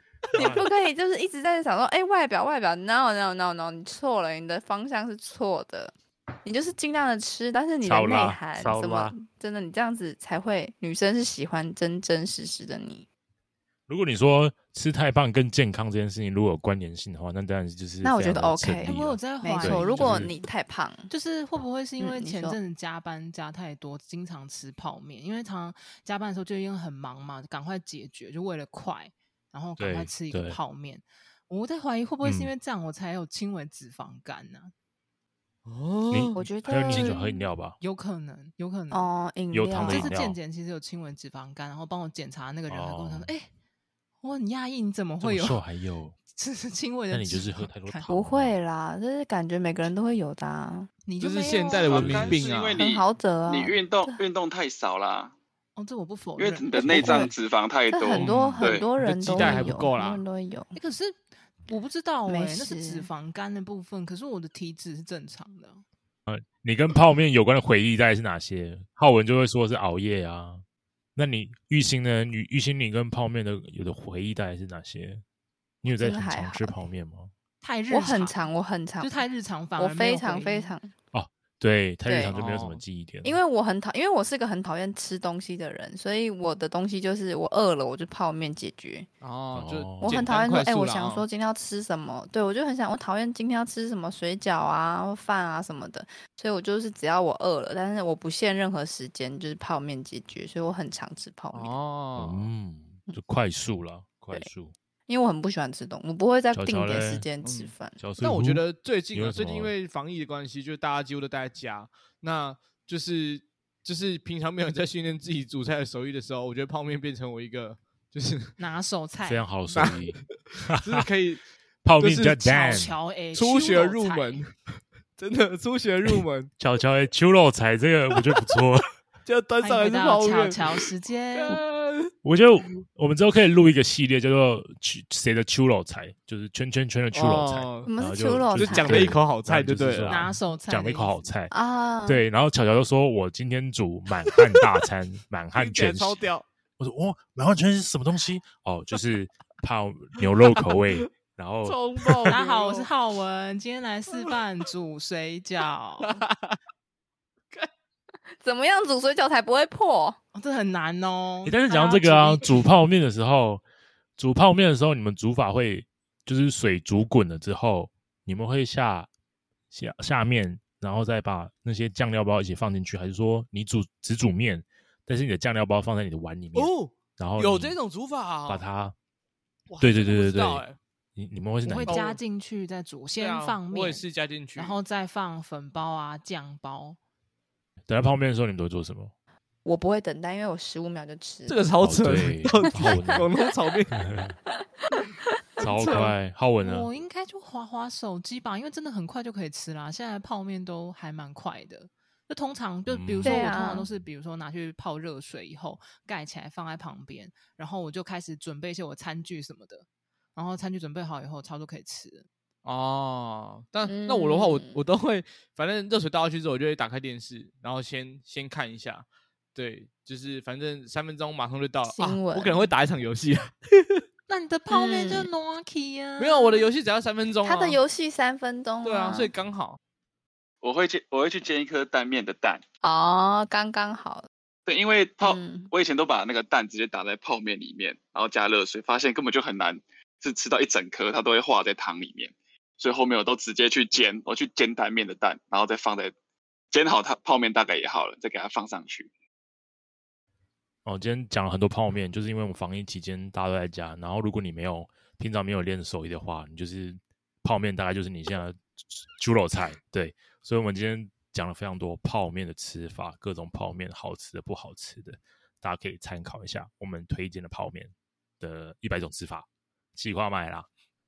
你不可以就是一直在想说，哎、外表外表，no no no no，你错了，你的方向是错的。你就是尽量的吃，但是你的超内辣涵超什么辣，真的你这样子才会，女生是喜欢真真实实的你。如果你说吃太胖跟健康这件事情如果有关联性的话，那当然就是那我觉非得常的 OK 成哎立啊我有了在怀没疑，对错，就如果是你太胖，就是会不会是因嗯为你前说阵子加班加太多，经常吃泡面？因为常常加班的时候就因为很忙嘛，赶快解决，就为了快，然后赶快对吃一个对泡面。我在怀疑会不会是因嗯为这样我才有轻微脂肪肝啊呢、你哦我觉得还有你很喜欢喝饮料吧？有可能，有可能。哦，饮有料糖的这饮次料健检其实有轻微脂肪肝，然后帮我检查那个人还跟我讲说哦：“哎、我很讶异，你怎么这么会有瘦还有吃 轻微那的脂肪肝？”你就是喝太多糖不会啦，就是感觉每个人都会有的、啊，你这就是没有现代的啊文明好但病是啊因为！很你好者啊你。运动运动太少啦，哦，这我不否因为认。你的内脏脂肪太这多，很多嗯很对多你的人基都会带有，还不够很啦多人都会有。欸可是我不知道哎、没那是脂事肪肝的部分，可是我的体脂是正常的。你跟泡面有关的回忆大概是哪些？浩文就会说是熬夜啊。那你玉兴呢？你玉兴，你跟泡面的有的回忆大概是哪些？你有在真的很还常好吃欸泡面吗？太日我很常，长，我很长就，太日常反我而没有非常回非忆常，对，太日对常就没有什哦么记忆点了。因为我很讨，因为我是个很讨厌吃东西的人，所以我的东西就是我饿了我就泡面解决。哦，就哦我简很单讨厌说，快哎、速我啦想哦说今天要吃什么？对我就很想，我讨厌今天要吃什么水饺啊、或饭啊什么的，所以我就是只要我饿了，但是我不限任何时间，就是泡面解决，所以我很常吃泡面，哦，嗯，就快速啦，快对速。因为我很不喜欢吃东，我不会在巧定巧点时嘞间吃嗯饭。小时那我觉候得最近有啊，什最近因么为防疫的关系，就是大家几乎都待在家，那就是就是平常没有在训练自己煮菜的手艺的时候，我觉得泡面变成我一个就是拿手菜非，常好的手艺， 就是 可以泡就面是加巧巧 Dan，巧哎，初秋学肉入菜 门，真的初学 入门巧巧的秋肉菜这个我觉得不 错。就端上欢来迎是回泡到巧巧面，时间。干我觉得我们之后可以录一个系列，叫做秋谁的秋肉菜，就是圈圈圈的秋肉菜。哦我们然后是就出肉就菜讲了一口好菜就就是嗯对说了拿手菜讲了一的口意好思菜。啊，，对，然后巧巧就说：“我今天煮满汉大 餐，满汉听起来全席。超”屌，我说：“哦，满汉全席是什么东西？哦，就是泡牛肉口味，然后冲爆！大家好，哦我是浩文，今天来示范煮水饺， 怎么样煮水饺才不会破？哦这很难哦你。但是讲到这个大啊，家注意煮泡面的时候，煮泡面的时候，你们煮法会就是水煮滚了之后，你们会下下下面然后再把那些酱料包一起放进去，还是说你煮只煮面，但是你的酱料包放在你的碗里面，哦，然后有你这种煮法啊？把它，哇对对这对个不知对道对欸你你们会是我哪会一种？加进去再煮，对先啊放面，我也是加进去，然后再放粉包啊、酱包。等在泡面的时候，你们都会做什 么？我不会等待，因为我十五秒就吃了。这个超哦扯的对，到底好呢广东炒面超快，啊浩文呢？我应该就划划手机吧，因为真的很快就可以吃啦。现在泡面都还蛮快的，就通常就比如嗯说我对通常啊都是比如说拿去泡热水以后盖起来放在旁边，然后我就开始准备一些我餐具什么的，然后餐具准备好以后差不多可以吃了。哦。但那我的话，嗯我我都会，反正热水倒下去之后，我就会打开电视，然后先先看一下。对，就是反正三分钟马上就到了啊！新闻我可能会打一场游戏，啊那你的泡面就嗯 n o k i 呀、 没有我的游戏只要三分钟、啊。他的游哦戏三分钟、对啊，所以刚好。我会煎，我会去煎一颗蛋面的蛋。哦，刚刚好。对，因为泡、嗯，我以前都把那个蛋直接打在泡面里面，然后加热水，发现根本就很难是吃到一整颗，它都会化在汤里面。所以后面我都直接去煎，我去煎蛋面的蛋，然后再放在煎好它泡面大概也好了，再给它放上去。哦，今天讲了很多泡面，就是因为我们防疫期间大家都在家，然后如果你没有平常没有练手艺的话，你就是泡面大概就是你现在的猪肉菜，对，所以我们今天讲了非常多泡面的吃法，各种泡面好吃的不好吃的，大家可以参考一下我们推荐的泡面的一百种吃法，计划买啦，